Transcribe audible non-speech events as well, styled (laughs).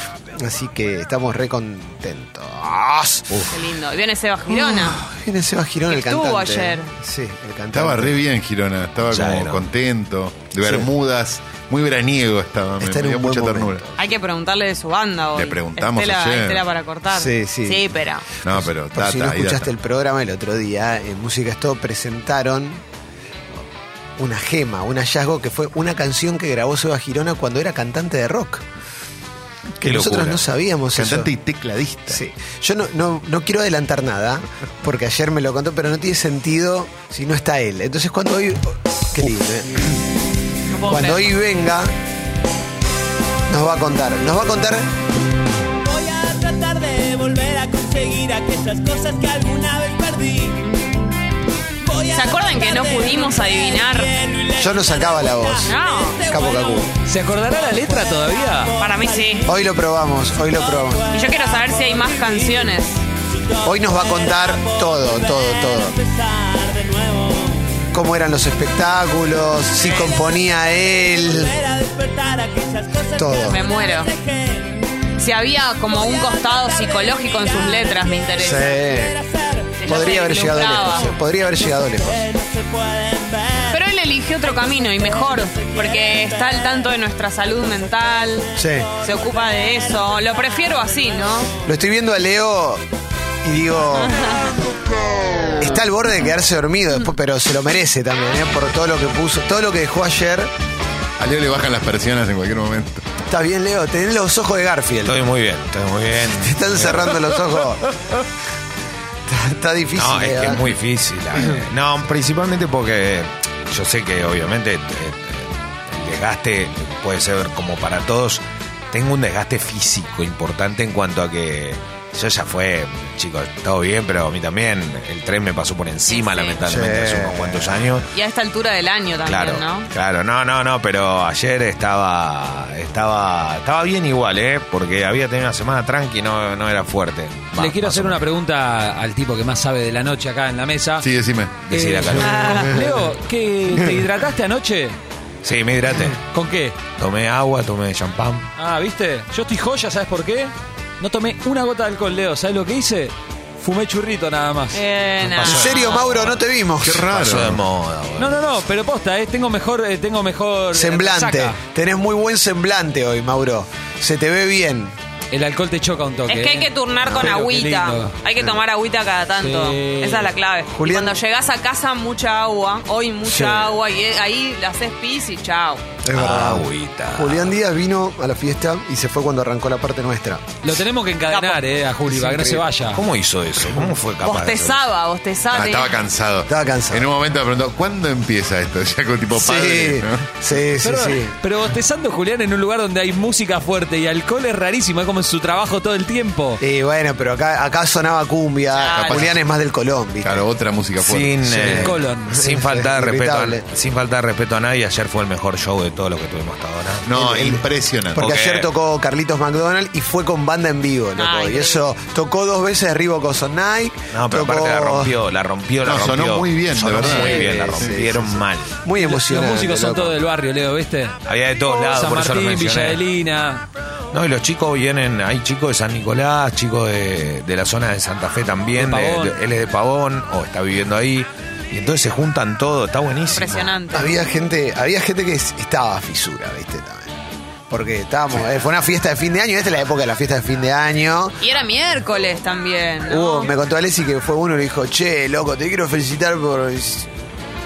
Así que estamos re contentos. Qué lindo. Y viene Seba Girona. Ah, Viene Seba Girón, el Que estuvo cantante. ayer. Sí, el cantante. Estaba re bien Girona, estaba Ya como era. contento, de Sí. Bermudas, muy veraniego estaba, me, Está en me un buen dio mucha momento. ternura. Hay que preguntarle de su banda hoy. Le preguntamos Estela, ayer. Estela para cortar. Sí, sí. Sí, pero... No, pero Por data, si no hay escuchaste data. el programa el otro día, en Música Stop presentaron una gema, un hallazgo que fue una canción que grabó Seba Girona cuando era cantante de rock. Que Qué nosotros locura. no sabíamos Cantante y eso. tecladista. Sí. Yo no, no, no quiero adelantar nada, porque ayer me lo contó, pero no tiene sentido si no está él. Entonces cuando hoy. Qué lindo, ¿eh? no puedo Cuando creer. hoy venga, nos va a contar. Nos va a contar Voy a tratar de volver a conseguir aquellas cosas que alguna vez perdí. Voy a ¿Se acuerdan que no tratar de pudimos adivinar? Yo no sacaba la voz. No. Capo Cacú. ¿Se acordará la letra todavía? Para mí sí. Hoy lo probamos, hoy lo probamos. Y yo quiero saber si hay más canciones. Hoy nos va a contar todo, todo, todo. Cómo eran los espectáculos, si componía él. Todo. Me muero. Si había como un costado psicológico en sus letras, me Sí. interesa. Podría haber llegado lejos. eh. Podría haber llegado lejos. Pero él eligió otro camino y mejor, porque está al tanto de nuestra salud mental, Sí. se ocupa de eso. Lo prefiero así, ¿no? Lo estoy viendo a Leo y digo. Está al borde de quedarse dormido, después, pero se lo merece también, eh, por todo lo que puso, todo lo que dejó ayer. A Leo le bajan las persianas en cualquier momento. Está bien, Leo, tenés los ojos de Garfield. Estoy muy bien, estoy muy (laughs) bien. Te están cerrando los ojos. Está, está difícil. No, es Leo, que ¿eh? es muy difícil. eh. No, principalmente porque yo sé que obviamente eh, el desgaste puede ser como para todos. Tengo un desgaste físico importante en cuanto a que yo ya fue, chicos, todo bien, pero a mí también el tren me pasó por encima, Sí. lamentablemente, Sí. hace unos cuantos años. Y a esta altura del año también, Claro, ¿no? claro, no, no, no, pero ayer estaba, estaba, estaba bien igual, ¿eh? Porque había tenido una semana tranqui, no, no era fuerte. Va, Le quiero más hacer o una menos. pregunta al tipo que más sabe de la noche acá en la mesa. Eh, Sí, decime. Decí la cara. (laughs) Leo, ¿qué, ¿te hidrataste anoche? Sí, me hidraté. ¿Con qué? Tomé agua, tomé champán. Ah, ¿viste? Yo estoy joya, ¿sabes por qué? No tomé una gota de alcohol, Leo. ¿Sabes lo que hice? Fumé churrito nada más. Eh, nada. En serio, Mauro, no te vimos. Qué Pasó de raro. moda, boludo. No, no, no, pero posta, eh, tengo mejor, eh, tengo mejor eh, Semblante. resaca. Tenés muy buen semblante hoy, Mauro. Se te ve bien. El alcohol te choca un toque. Es que hay eh. que turnar con Pero qué agüita. lindo. Hay que tomar agüita cada tanto. Sí. Esa es la clave. Y Julián- cuando llegás a casa, mucha agua. Hoy mucha Sí. agua. Y eh, ahí la haces pis y chao. Es verdad. Agüita. Julián Díaz vino a la fiesta y se fue cuando arrancó la parte nuestra. Lo tenemos que encadenar, eh, a Juli, para que no se vaya. ¿Cómo hizo eso? ¿Cómo fue capaz? de hacer eso? Bostezaba, Ah, bostezaba. estaba cansado. Estaba cansado. En un momento me preguntó, ¿cuándo empieza esto? (laughs) Ya con tipo padre, sí, ¿no? sí, sí, Pero, sí. pero bostezando Julián en un lugar donde hay música fuerte y alcohol es rarísimo, es como en su trabajo todo el tiempo. Y bueno, pero acá, acá sonaba cumbia. Claro. Julián es más del Colón, ¿viste? Claro, otra música fuerte. Sin, eh, el colon. (laughs) sin faltar de respeto Irritable. a, sin faltar de respeto a nadie, ayer fue el mejor show de todo lo que tuvimos hasta ahora. No, impresionante. Porque Ok. ayer tocó Carlitos McDonald y fue con banda en vivo, loco. Ay, y eso tocó dos veces Rivo Nike. No, pero tocó... aparte la rompió, la rompió, la No, rompió. sonó muy bien, de Sonó verdad. muy bien, la Sí, sí, rompieron sí, sí. mal. Muy emocionante. Los músicos son loco. todo del barrio, Leo, ¿viste? Había de todos lados, Oh, San por eso lo Martín, mencioné. Villadelina. No, y los chicos vienen, hay chicos de San Nicolás, chicos de, de la zona de Santa Fe también, De de- Pavón. de- él es de Pavón o está viviendo ahí, y entonces se juntan todo, está buenísimo. Impresionante. Había gente, había gente que es- estaba a fisura, ¿viste? También. Porque estábamos, eh, fue una fiesta de fin de año, esta es la época de la fiesta de fin de año. Y era miércoles también. ¿no? Hubo, me contó Alessi que fue uno y le dijo, che, loco, te quiero felicitar por.